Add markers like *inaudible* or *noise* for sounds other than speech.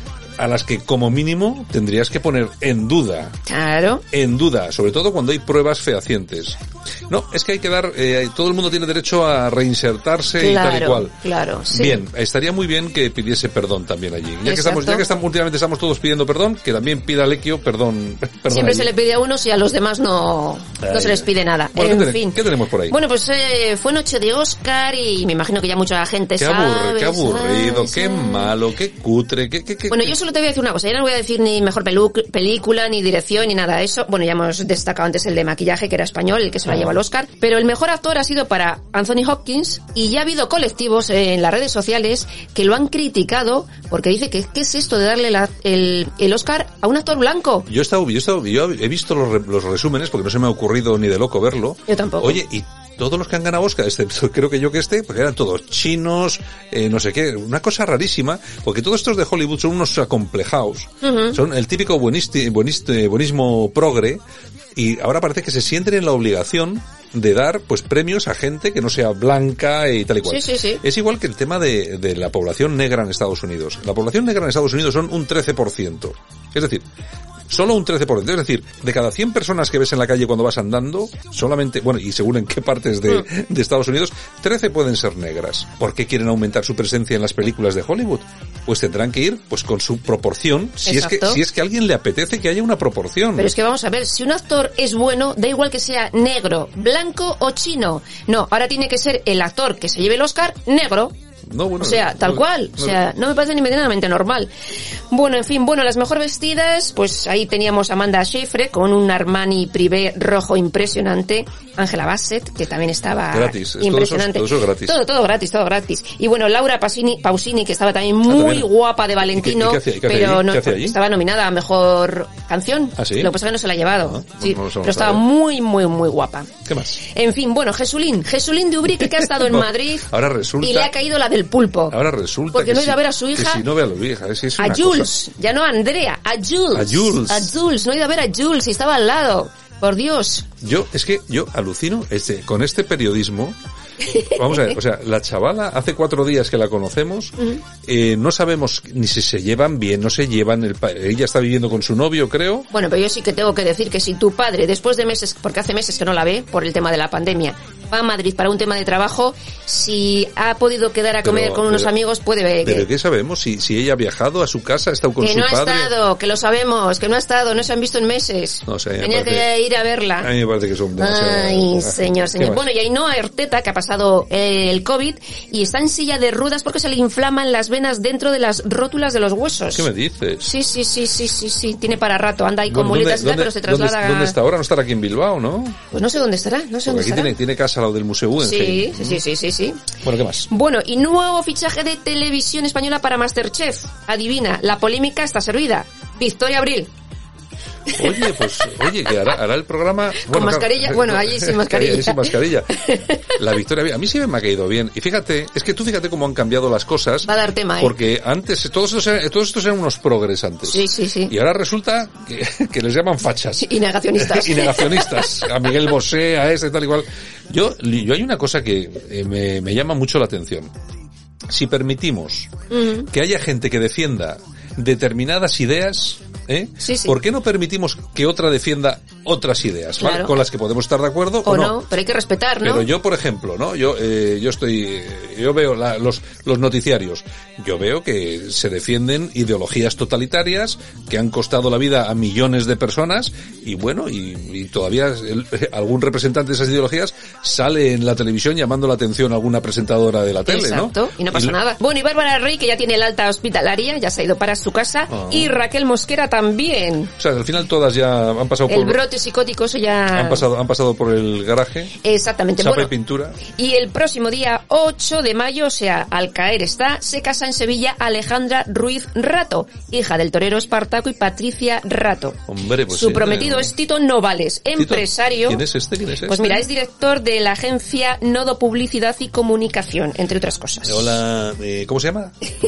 a las que como mínimo tendrías que poner en duda Claro. en duda, sobre todo cuando hay pruebas fehacientes. No, es que hay que dar, eh, todo el mundo tiene derecho a reinsertarse y tal y Claro, cual. claro, sí. Bien, estaría muy bien que pidiese perdón también allí. Ya que estamos, Exacto. ya que estamos, últimamente estamos todos pidiendo perdón, que también pida Lequio perdón. perdón Siempre allí. se le pide a unos y a los demás no, no Ay. se les pide nada. Bueno, ¿qué en tenemos- fin. qué tenemos por ahí? Bueno, pues eh, fue noche de Oscar y me imagino que ya mucha gente Qué sabe. aburre, qué aburrido, sabe, qué sabe. malo, qué cutre, qué, qué, qué- Bueno, qué- yo solo te voy a decir una cosa. Yo no voy a decir ni mejor pelu- película, ni dirección, ni nada de eso. Bueno, ya hemos destacado antes el de maquillaje, que era español, el que se lo lleva al Oscar. Pero el mejor actor ha sido para Anthony Hopkins y ya ha habido colectivos en las redes sociales que lo han criticado porque dice que qué es esto de darle la- el, el Oscar a un actor blanco. Yo he, estado- yo he estado- yo he visto los, re- los resúmenes porque no se me ha ocurrido ni de loco verlo. Yo tampoco. Oye, y todos los que han ganado Oscar, excepto *laughs* creo que yo que esté, porque eran todos chinos, eh, no sé qué, una cosa rarísima, porque todos estos de Hollywood son unos acomplejados, son el típico buenisti- bueniste- buenismo progre, y ahora parece que se sienten en la obligación de dar pues premios a gente que no sea blanca y tal y cual. Sí, sí, sí. Es igual que el tema de, de la población negra en Estados Unidos. La población negra en Estados Unidos son un 13%. Es decir, solo un 13%. Es decir, de cada 100 personas que ves en la calle cuando vas andando, solamente, bueno, y según en qué partes de, Mm. de Estados Unidos, 13 pueden ser negras. ¿Por qué quieren aumentar su presencia en las películas de Hollywood? Pues tendrán que ir pues con su proporción, si es que Exacto. si es que a alguien le apetece que haya una proporción. Pero es que vamos a ver, si un actor es bueno, da igual que sea negro, blanco o chino. No, ahora tiene que ser el actor que se lleve el Oscar negro. No, bueno, o sea, tal no, cual. no. O sea, no me parece ni medianamente normal. Bueno, en fin, bueno, las mejor vestidas, pues ahí teníamos a Amanda Seyfried con un Armani privé rojo impresionante. Angela Bassett, que también estaba Gratis, es todo eso- impresionante. todo eso es gratis. Todo, todo gratis, todo gratis. Y bueno, Laura Pausini, Pausini que estaba también muy Ah, también. guapa de ¿Y qué- y Valentino, qué hacía- y qué hacía pero allí? no ¿Qué hacía allí? estaba nominada a mejor canción. ¿Ah, sí? Lo que pasa es que no se la ha llevado. Ah, sí, pues no lo sabemos, pero estaba a ver. muy, muy, muy guapa. ¿Qué más? En fin, bueno, Jesulín. Jesulín de Ubrique que ha estado *laughs* en No, Madrid. ahora resulta- Y le ha caído la del pulpo. Ahora resulta Porque que no ha ido si- a ver a su que hija. si no ve a la hija, es, es a una Jules, ya no a Andrea, a Jules. A Jules. A Jules, no he ido a ver a Jules y estaba al lado. Por Dios. Yo, es que yo alucino este, con este periodismo. Vamos a ver, o sea, la chavala hace cuatro días que la conocemos, eh, no sabemos ni si se llevan bien, no se llevan, el, pa- ella está viviendo con su novio, creo. Bueno, pero yo sí que tengo que decir que si tu padre, después de meses, porque hace meses que no la ve por el tema de la pandemia, va a Madrid para un tema de trabajo, si ha podido quedar a comer Pero- con unos pero- amigos, puede ver Pero que, ¿qué sabemos? Si, si ella ha viajado a su casa, ha estado con que su no ha padre. estado, que lo sabemos, que no ha estado, no se han visto en meses. No sé, a mí me Tenía parece- que ir a verla. A mí me parece que son demasiado- Ay, Ah, señor, ¿qué señor. más? Bueno, y Ainhoa Erteta, que ha pasado eh, el COVID y está en silla de ruedas porque se le inflaman las venas dentro de las rótulas de los huesos. ¿Qué me dices? Sí, sí, sí, sí, sí, sí. Tiene para rato. Anda ahí con Bueno, muletas y tal, pero se dónde- traslada... dónde está ahora? ¿No estará aquí en Bilbao, no? Pues no sé dónde estará, no sé Porque dónde aquí estará. tiene, tiene casa al lado del Museo Sí, Guggenheim. sí, sí, sí, sí, sí. Bueno, ¿qué más? Bueno, y nuevo fichaje de televisión española para Masterchef. Adivina, la polémica está servida. Victoria Abril. Oye, pues, oye, que hará, hará el programa... claro, eh, mascarilla, bueno, *laughs* allí sin mascarilla. Allí sin mascarilla. *laughs* La victoria, a mí sí me ha caído bien. Y fíjate, es que tú fíjate cómo han cambiado las cosas. Va a dar tema, ¿eh? Porque antes, todos estos, eran- todos estos eran unos progres antes. Sí, sí, sí. Y ahora resulta que, *laughs* que les llaman fachas. Y negacionistas. *laughs* y negacionistas. A Miguel Bosé, a este, tal y cual. Yo, yo hay una cosa que eh, me, me llama mucho la atención. Si permitimos que haya gente que defienda determinadas ideas, ¿eh? Sí, sí. ¿por qué no permitimos que otra defienda otras ideas, ¿vale? Claro. con las que podemos estar de acuerdo o, o no, pero hay que respetar, ¿no? pero yo, por ejemplo, ¿no? Yo, eh, yo estoy, eh, yo veo la- los, los noticiarios. Yo veo que se defienden ideologías totalitarias que han costado la vida a millones de personas y bueno, y, y todavía el- *laughs* algún representante de esas ideologías sale en la televisión llamando la atención a alguna presentadora de la tele, ¿no? Exacto, y no pasa lo- nada. Bueno, y Bárbara Rey, que ya tiene el alta hospitalaria, ya se ha ido para su casa, Ah. y Raquel Mosquera también. O sea, al final todas ya han pasado El por, brote psicótico, eso ya... han pasado, han pasado por el garaje, Exactamente. sape Bueno, pintura. y el próximo día 8 de mayo, o sea, al caer está, se casa en Sevilla Alejandra Ruiz Rato, hija del torero Espartaco y Patricia Rato. Hombre, pues Su sí, prometido eh. es Tito Novales, empresario... ¿Quién es este? ¿Quién es este? Pues mira, es director de la agencia Nodo Publicidad y Comunicación, entre otras cosas. Hola, eh, ¿cómo se llama?